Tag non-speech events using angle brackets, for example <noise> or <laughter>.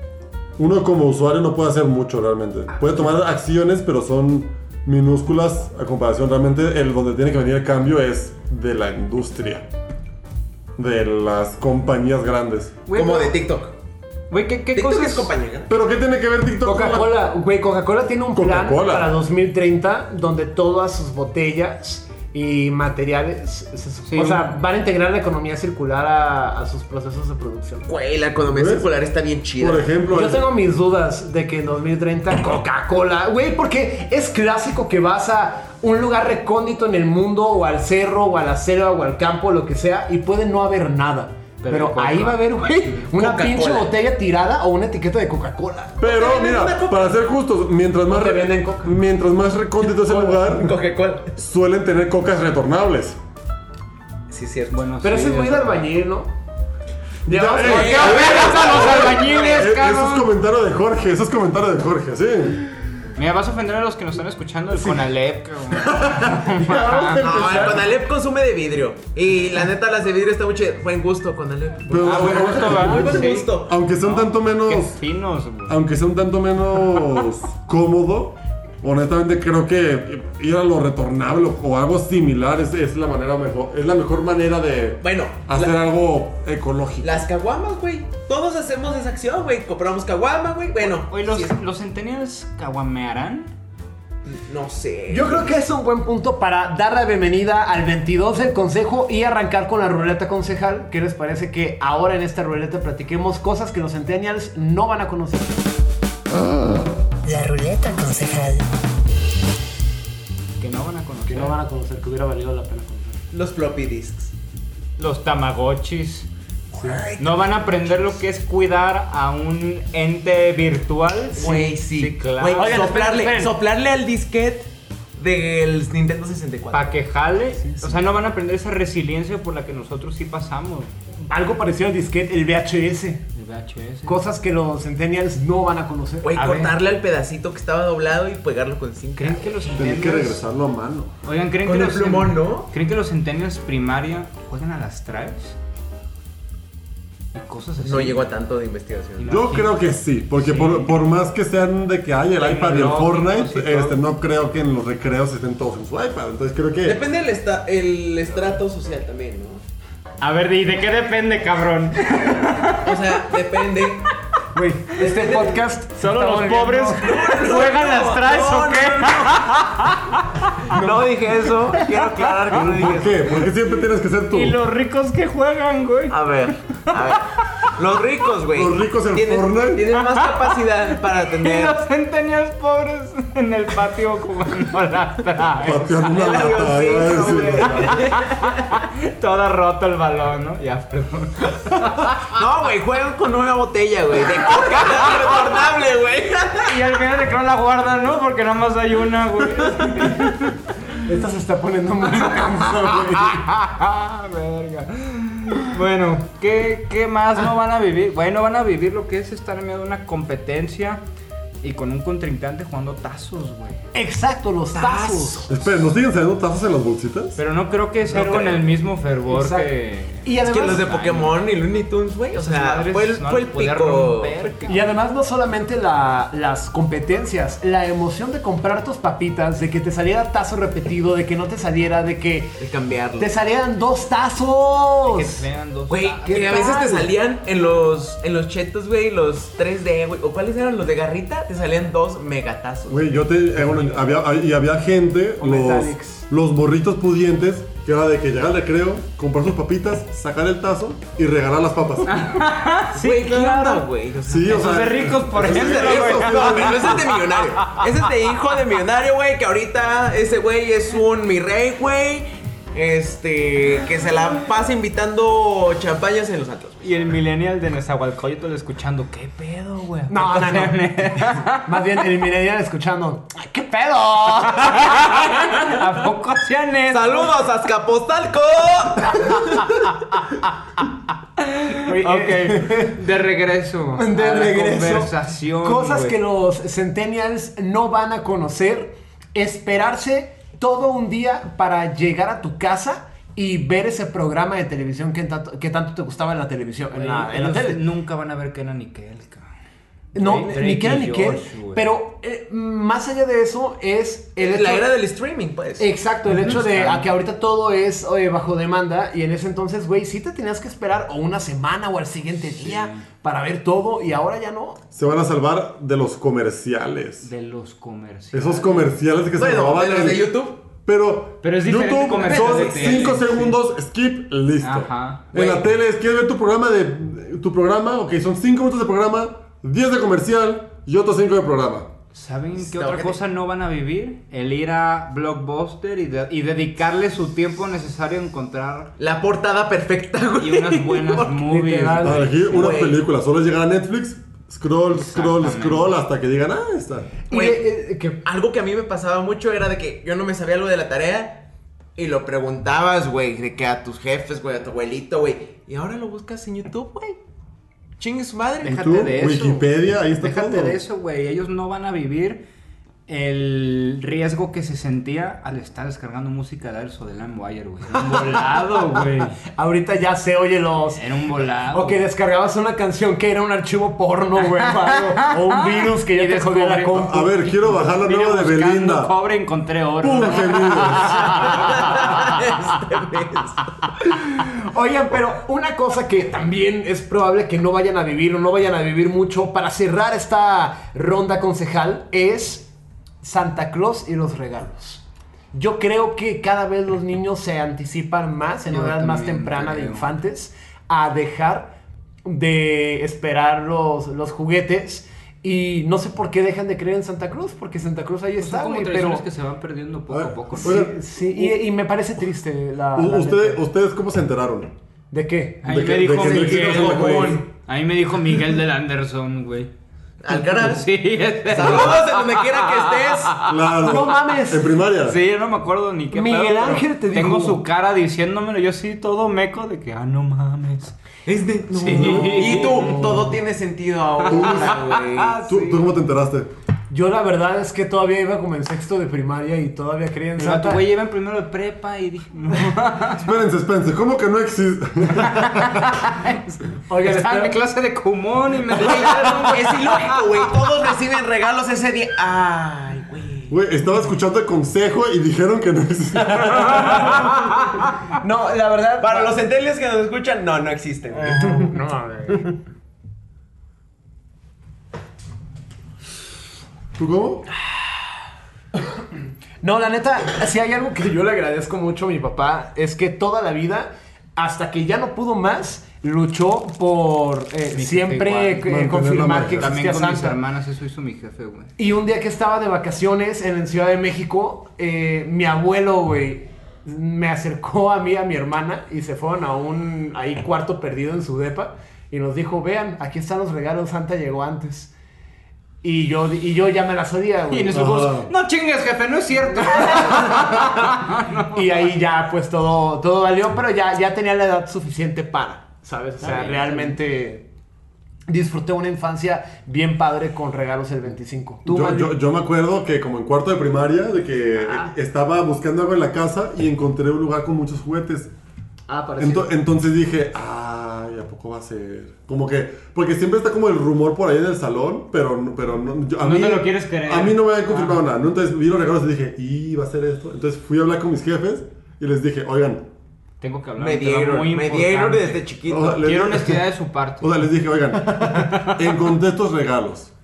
uno como usuario no puede hacer mucho realmente. Ah, Puede tomar acciones, pero son minúsculas a comparación. Realmente, el donde tiene que venir el cambio es de la industria. De las compañías grandes. Güey, Como pero- de TikTok. Güey, ¿qué, qué TikTok cosas? es compañía. ¿Pero qué tiene que ver TikTok? con la- Coca-Cola, güey, Coca-Cola tiene un plan Coca-Cola. para 2030 donde todas sus botellas y materiales se- Sí. o sea, van a integrar la economía circular a, a sus procesos de producción. Güey, la economía ¿Ves? circular está bien chida. Por ejemplo, Yo el- tengo mis dudas de que en 2030 Coca-Cola, güey, porque es clásico que vas a un lugar recóndito en el mundo o al cerro o a la selva o al campo, lo que sea, y puede no haber nada. Pero Pero, Coca. ahí va a haber, güey, una Coca-Cola. pinche botella tirada o una etiqueta de Coca-Cola. Pero Te venden una mira, Coca. para ser justos, mientras más, te re- venden Coca. mientras más recóndito es el lugar, Coca-Cola. suelen tener cocas retornables. Sí, cierto. Bueno, Pero sí, ese es muy eso. de albañil, ¿no? Ya, Ya, vamos eh, con- eh, ¡Qué vergas a los Eh, albañiles, Eso es cabrón! comentario de Jorge, eso es comentario de Jorge, sí. Mira, vas a ofender a los que nos están escuchando del Conalep, cabrón. Ah, No, el Conalep consume de vidrio. Y la neta, las de vidrio está mucho. Buen gusto, Conalep. Pero- Ah, bueno, gusto, va. Muy buen Sí. gusto. Aunque sea un tanto Qué menos. finos, Ah. güey. Aunque sea un tanto menos cómodo, honestamente creo que ir a lo retornable o- o algo similar es, es la manera mejor. Es la mejor manera de Bueno, hacer la- algo ecológico. Las caguamas, güey. Todos hacemos esa acción, güey. Compramos caguama, güey. Bueno, Oye, ¿los, sí, ¿los centennials caguamearán? no sé. Yo creo que es un buen punto para dar la bienvenida al 22 del consejo y arrancar con la ruleta concejal. ¿Qué les parece que ahora en esta ruleta platiquemos cosas que los centennials no van a conocer? La ruleta concejal. Que no van a conocer. Que no van a conocer, que hubiera valido la pena conocer. Los floppy disks. Los tamagotchis. Ay, No van a aprender lo que es cuidar a un ente virtual. Güey, sí. claro. Güey, Oigan, soplarle, esperen, esperen. soplarle al disquete del Nintendo 64. Pa' que jale. O sea, no van a aprender esa resiliencia por la que nosotros sí pasamos. Algo parecido al disquete, el VHS. El VHS. Cosas que los centennials no van a conocer. Güey, A ver. cortarle al pedacito que estaba doblado y pegarlo con cinco. ¿Creen que los Tener centennials... que regresarlo a mano. Oigan, ¿creen Con que el los plumón, ¿no? ¿Creen que los centennials primaria juegan a las traves? Y cosas así. No llegó a tanto de investigación. Yo creo que sí, porque Sí. Por, por más que sean de que hay el iPad y el Tecnológicos y Fortnite, todo. este, no creo que en los recreos estén todos en su iPad. Entonces creo que. Depende del esta- el estrato social también, ¿no? A ver, ¿y de qué depende, cabrón? O sea, depende. Güey, este podcast. se Solo está los volviendo- pobres juegan las traes no, o no, qué. No dije eso. Quiero aclarar que no dije ¿Por eso. qué? Porque siempre tienes que ser tú. Y los ricos que juegan, güey. A ver, a ver. Los ricos, güey. Los ricos en tienen, Fortnite. Tienen más capacidad para Y tener. <laughs> los centenials pobres en el patio jugando las traes. Patear una eh, lata, iba a avioncito, decir. Todo roto el balón, ¿no? Ya, perdón. No, güey, juegan con una botella, güey. De coca <laughs> retornable, güey. Y al final de que no la guardan, ¿no? Porque nada más hay una, güey. Esta se está poniendo muy intenso, güey. <laughs> Verga. Bueno, ¿qué, qué más no van a vivir? Bueno, van a vivir lo que es estar en medio de una competencia y con un contrincante jugando tazos, güey. Exacto, los tazos. Esperen, ¿nos siguen saliendo tazas en las bolsitas? Pero no creo que sea No con creo. el mismo fervor Exacto. que. Y Es además, que los de Pokémon y Looney Tunes, güey. O esas sea, madres fue el, no fue el las podía pico. romper, cabrón. Y además no solamente la- las competencias, la emoción de comprar tus papitas, de que te saliera tazo repetido, de que no te saliera, de que El cambiarlo. te salieran dos tazos. Que te vengan dos Güey, tazos. que a tal? veces te salían en los, en los chetos, güey, los 3D, güey. ¿O cuáles eran los de garrita? Te salían dos megatazos. Güey, yo te. eh, bueno, había, hay- y había gente, O los, Metallics. los morritos pudientes, que era de que llegar al recreo, comprar sus papitas, sacar el tazo y regalar las papas. Sí, Güey, ¿qué claro. onda, güey? O sea, Sí, o Esos sea. de ricos, por esos Ese de es de ejemplo, ricos, rico, sí, no, de pero ricos. ese es de millonario. Ese es de hijo de millonario, güey, que ahorita ese güey es un mi rey, güey. Este, que se la pasa invitando champañas en los altos. Y el millennial de Nezahualcóyotl escuchando, ¿qué pedo, güey? No, no, no. Más bien el millennial escuchando. "Ay, ¿Qué pedo? <laughs> ¿A poco <laughs> hacían eso? <laughs> ¡Saludos, Azcapotzalco! Ok, de regreso. De a la regreso. Conversación. Cosas güey. que los centennials no van a conocer. Esperarse todo un día para llegar a tu casa y ver ese programa de televisión que tanto, que tanto te gustaba en la televisión. En la, en la Ellos tele. Nunca van a ver que era Nickel, cabrón. No, Drake- ni Drake que era y ni que. Josh, güey. Pero eh, más allá de eso es el La hecho- era del streaming, pues. Exacto, el hecho de Claro. a que ahorita todo es eh, bajo demanda y en ese entonces, güey, sí te tenías que esperar o una semana o al siguiente día para ver todo y ahora ya no. <laughs> Se van a salvar de los comerciales. De los comerciales. Esos comerciales que se Bueno, robaban de los de YouTube. Pero, Pero es diferente YouTube comercial son de tele, 5 sí. segundos, skip, listo. Ajá. En la tele, es, ¿quieres ver tu programa de tu programa? Ok, son 5 minutos de programa, 10 de comercial y otros 5 de programa. ¿Saben qué Está otra ojete. cosa no van a vivir? El ir a Blockbuster y, de- y dedicarle su tiempo necesario a encontrar La portada perfecta, <laughs> güey. y unas buenas movies. literal. Para güey. elegir una Güey. película, solo llegar a Netflix, scroll, scroll, Exactamente. scroll hasta que digan, ah, está. Y Güey. eh, eh, que Algo que a mí me pasaba mucho era de que yo no me sabía algo de la tarea y lo preguntabas, güey, de que a tus jefes, güey, a tu abuelito, güey. Y ahora lo buscas en YouTube, güey. Chingue su madre. Déjate YouTube, de eso. Wikipedia, ahí está Déjate todo. de eso, güey. Ellos no van a vivir el riesgo que se sentía al estar descargando música de Alzo de Limewire, güey. Era un volado, güey. ahorita ya se oye los. Era un volado. O que descargabas una canción que era un archivo porno, güey, o algo, o un virus que ya Y te jodía la descubre- compu. A ver, quiero bajar la Vine nueva de buscando Belinda. cobre, encontré oro. <laughs> ¡Pum! gemidos. <laughs> este mes. Oigan, pero una cosa que también es probable que no vayan a vivir o no vayan a vivir mucho para cerrar esta ronda concejal es Santa Claus y los regalos. Yo creo que cada vez los niños se anticipan más en Yo una edad más también temprana de creo. infantes a dejar de esperar los, los juguetes y no sé por qué dejan de creer en Santa Cruz, porque Santa Cruz ahí Pues Son está, como güey, tradiciones pero... que se van perdiendo poco Ahora, a poco. ¿no? oigan, Sí, sí, y, y me parece triste la... la <laughs> U- ¿Ustedes, neta. ¿Ustedes cómo se enteraron? ¿De qué? A mí de que- me dijo de que no existe Miguel, Santa Claus. güey. A mí me dijo Miguel del Anderson, güey. Alcaraz. Sí, <laughs> ese- Saludos de donde quiera que estés. Claro. No mames. En primaria. Ah, Sí, yo no me acuerdo ni qué Miguel pero Ángel te Tengo dijo. su cara diciéndomelo, yo sí todo meco de que, ah, no mames. Es de- Sí. Y tú, todo tiene sentido ahora, güey. ¿Tú, tú cómo te enteraste? Yo la verdad es que todavía iba como en sexto de primaria y todavía creía en Pero tu Santa. güey lleva en primero de prepa y dije, no. <laughs> Espérense, espérense, ¿cómo que no existe? <laughs> Oigan, Estaba en mi espera- clase de común y me Güey, es ilógico, güey. Todos reciben regalos ese día. Ay, güey. Güey, estaba escuchando el consejo y dijeron que no existe. <laughs> No, la verdad. Para los centelios que nos escuchan, no, no existen, güey. No, a ver. ¿Tú cómo? No, la neta, si hay algo que yo le agradezco mucho a mi papá, es que toda la vida, hasta que ya no pudo más, luchó por eh, Mi siempre igual. jefe eh, Mantener la confirmar marca. que También existía con mis Santa. hermanas, eso hizo mi jefe, güey. Y un día que estaba de vacaciones en Ciudad de México, eh, mi abuelo, güey, me acercó a mí, a mi hermana, y se fueron a un ahí cuarto perdido en su depa. Y nos dijo, vean, aquí están los regalos, Santa llegó antes. Y yo, y yo ya me la sabía, güey. Y en esos Ajá. juegos, no chingues, jefe, no es cierto. Y ahí ya, pues todo, todo valió, pero ya, ya tenía la edad suficiente para, ¿sabes? O sea, bien, realmente disfruté una infancia bien padre con regalos el 25. Tú, Yo, Mandy? yo, yo me acuerdo que como en cuarto de primaria, de que estaba buscando algo en la casa y encontré un lugar con muchos juguetes. Ah, parece. Ento- entonces dije, ay, ¿a poco va a ser? Como que, porque siempre está como el rumor por ahí en el salón, pero, no- pero no, yo- a No mí, te lo quieres creer. A mí no me habían confirmado nada, ¿no? Entonces vi los regalos y dije, y va a ser esto. Entonces fui a hablar con mis jefes y les dije, oigan, Tengo que hablar. Me un tema muy dieron, me importante. dieron desde o sea, chiquito. les- Quiero honestidad de su parte. O sea, les dije, oigan, encontré estos regalos. <laughs>